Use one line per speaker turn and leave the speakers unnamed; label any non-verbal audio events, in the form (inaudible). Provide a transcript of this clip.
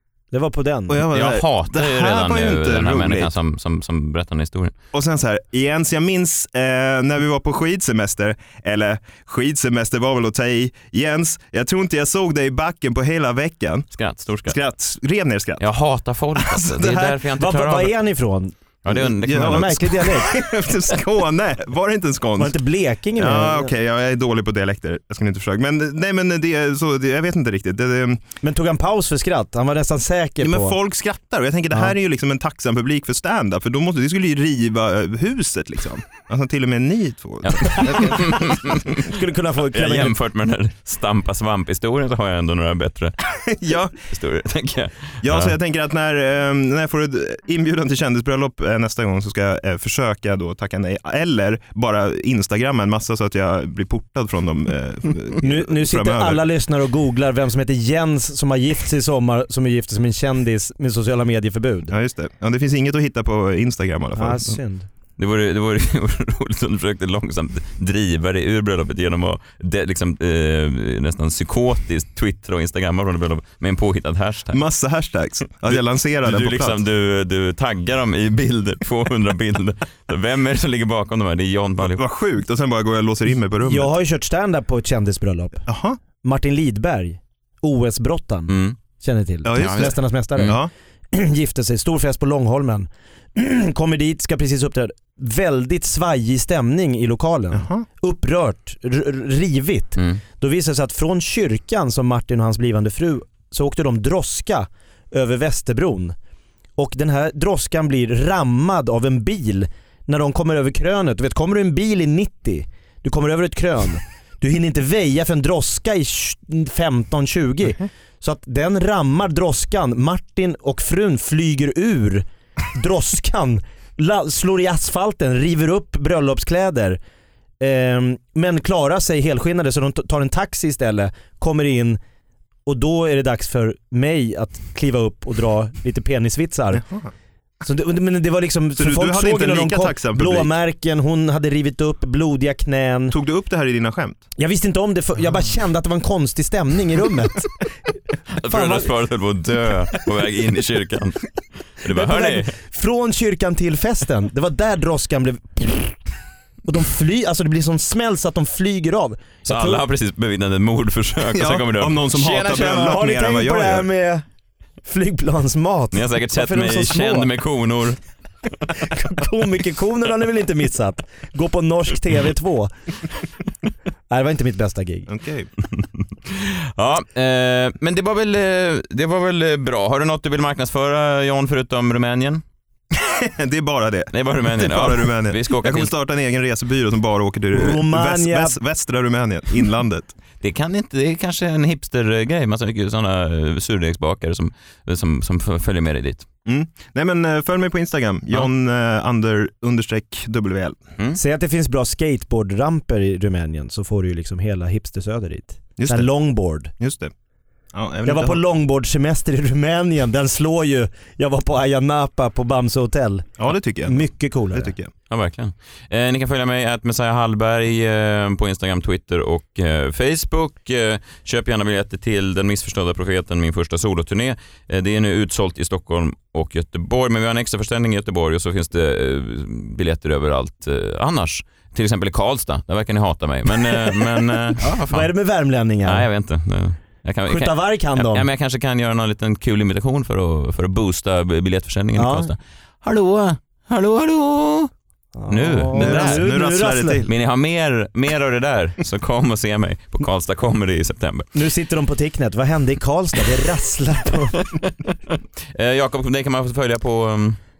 Det var på den.
Och jag var så
Jag
här,
hatar
det
ju
här
redan
var ju
nu
inte
den här
roligt.
människan som, som, som berättar den här historien.
Och sen så här, Jens jag minns eh, när vi var på skidsemester, eller skidsemester var väl att ta i. Jens, jag tror inte jag såg dig i backen på hela veckan.
Skratt, stor skratt.
Skratt, rev ner skratt. (laughs)
(laughs) Jag hatar folk alltså. det är
det här-
därför jag inte
Vad
klarar av
var
det.
är han ifrån?
Ja, det, det
Ja,
kommer
Vad
jag ihåg.
märklig dialekt.
Efter Skåne, var det inte en
Var det
skånsk?
inte Blekinge med?
Ja, okej, ja, jag är dålig på dialekter. Jag skulle inte försöka. Men nej, men det är så, det, jag vet inte riktigt. Det, det,
Men tog han paus för skratt? Han var nästan säker
ja,
på...
men folk skrattar och jag tänker det här är ju liksom en tacksam publik för stand-up för då måste, det skulle ju riva eh, huset liksom. Alltså till och med ni två.
skulle kunna få
Jag
klämma in
jämfört med den här stampa svamp-historien så har jag ändå några bättre
(laughs) ja,
historier, (laughs) tänker jag.
Ja, så jag tänker att när, eh, när jag får ett inbjudan till kändisbröllop eh, nästa gång så ska jag eh, försöka då tacka nej. Eller bara instagramma en massa så att jag blir portad från dem eh,
Nu, nu sitter
framöver.
alla lyssnare och googlar vem som heter Jens som har gift sig i sommar, som är gift som en kändis med sociala medieförbud.
Ja, just det. Ja, det finns inget att hitta på Instagram i alla fall.
Ah, synd.
Det vore, det vore (laughs) det vore roligt om du försökte långsamt driva dig ur bröllopet genom att de, liksom, eh, nästan psykotiskt twittra och instagramma från bröllopet med en påhittad hashtag.
Massa hashtags. Ja, jag lanserar
Du,
den
du,
på
liksom,
plats.
du, du taggar dem i bilder, (laughs) 200 bilder. Vem är det som ligger bakom de här? Det är John på allihop.
Vad sjukt. Och sen bara går jag och låser in mig på rummet.
Jag har ju kört stand-up på ett kändisbröllop.
Jaha.
Martin Lidberg, OS-brottaren,
Mm.
känner ni till.
Ja, just det.
Mästarnas mästare.
Ja.
(clears throat) Gifte sig, stor fest på Långholmen. (clears throat) Kommer dit, ska precis uppträda. Väldigt svajig stämning i lokalen.
Jaha.
Upprört, r- r- rivigt.
Mm.
Då visade det sig att från kyrkan som Martin och hans blivande fru så åkte de droska över Västerbron. Och den här droskan blir rammad av en bil när de kommer över krönet. Du vet, kommer du en bil i 90, du kommer över ett krön, du hinner inte väja för en droska i 15-20. Så att den rammar droskan, Martin och frun flyger ur droskan, la- slår i asfalten, river upp bröllopskläder. Ehm, men klarar sig helskinnade så de t- tar en taxi istället, kommer in och då är det dags för mig att kliva upp och dra lite penisvitsar. Så det, men det var liksom,
Så du- du hade inte
när de
lika
kom,
tacksam publik?
blåmärken, hon hade rivit upp, blodiga knän.
Tog du upp det här i dina skämt?
Jag visste inte om det, för, jag bara kände att det var en konstig stämning
(laughs)
i rummet.
Jag
Fan, vad-
bröllopsparet höll på att dö på väg in
(laughs)
i kyrkan. Det bara,
På
hörni,
väg Från kyrkan till festen, det var där droskan blev Och de flyr, alltså det blir sån smäll så att de flyger av.
Så alla har precis bevittnat ett mordförsök och sen kommer du upp.
Om någon som hatar bröllop
Har ni
mer än vad
tänkt
jag
på det här
gör.
med flygplansmat?
Ni har säkert sett
Varför är de så
mig
små?
känd med konor.
Komikerkonen har ni väl inte missat? Gå på norsk
(laughs)
TV2. Nej det var inte mitt bästa gig.
Okej. (laughs)
Ja, eh, men det var, väl, eh, det var väl eh, bra. Har du något du vill marknadsföra John förutom Rumänien?
Det är bara det. (laughs)
Det är bara Rumänien.
Det är bara
ja.
Rumänien.
Vi ska åka
Jag kommer
till...
starta en egen resebyrå som bara åker till väst,
Romania.
väst, västra Rumänien, inlandet.
Det, kan inte, det är kanske en hipstergrej, massa mycket sådana eh, surdegsbakare som, som, som följer med dig dit.
Mm. Nej men eh, följ mig på Instagram, John eh, under, understreck WL.
Säg att det finns bra skateboardramper i Rumänien så får du ju liksom hela hipstersöder dit.
Just
Den
det.
longboard.
Just det. Ja, vill
Jag var
inte
på
ha-
longboardsemester i Rumänien, den slår ju. Jag var på Ayia Napa på Bamse hotell.
Ja det tycker jag.
Mycket
Det
coolare.
tycker jag.
Ja, verkligen. Eh, ni kan följa mig, att Messiah Hallberg, eh, på Instagram, Twitter och eh, Facebook. Eh, köp gärna biljetter till Den missförstådda profeten, min första soloturné. Eh, det är nu utsålt i Stockholm och Göteborg, men vi har en extra förställning i Göteborg och så finns det eh, biljetter överallt eh, annars. Till exempel i Karlstad, där verkar ni hata mig. Men, eh, (laughs) men eh, ja, vad fan.
Vad är det med
Nej, jag
värmlänningar?
vet inte. Eh, Jag kan, jag
Skjuta
kan,
varg kan
ja, men
de.
jag kanske kan göra någon liten kul imitation för att, för att boosta biljettförsäljningen
Ja.
i Karlstad. Hallå, hallå, hallå! Nu,
Ja,
det där.
Nu rasslar det till.
Vill ni ha mer, mer av det där så kom och se mig på Karlstad Comedy i september.
Nu sitter de på Ticknet, vad hände i Karlstad? Det rasslar på
Eh, Jakob, dig kan man följa på... Um,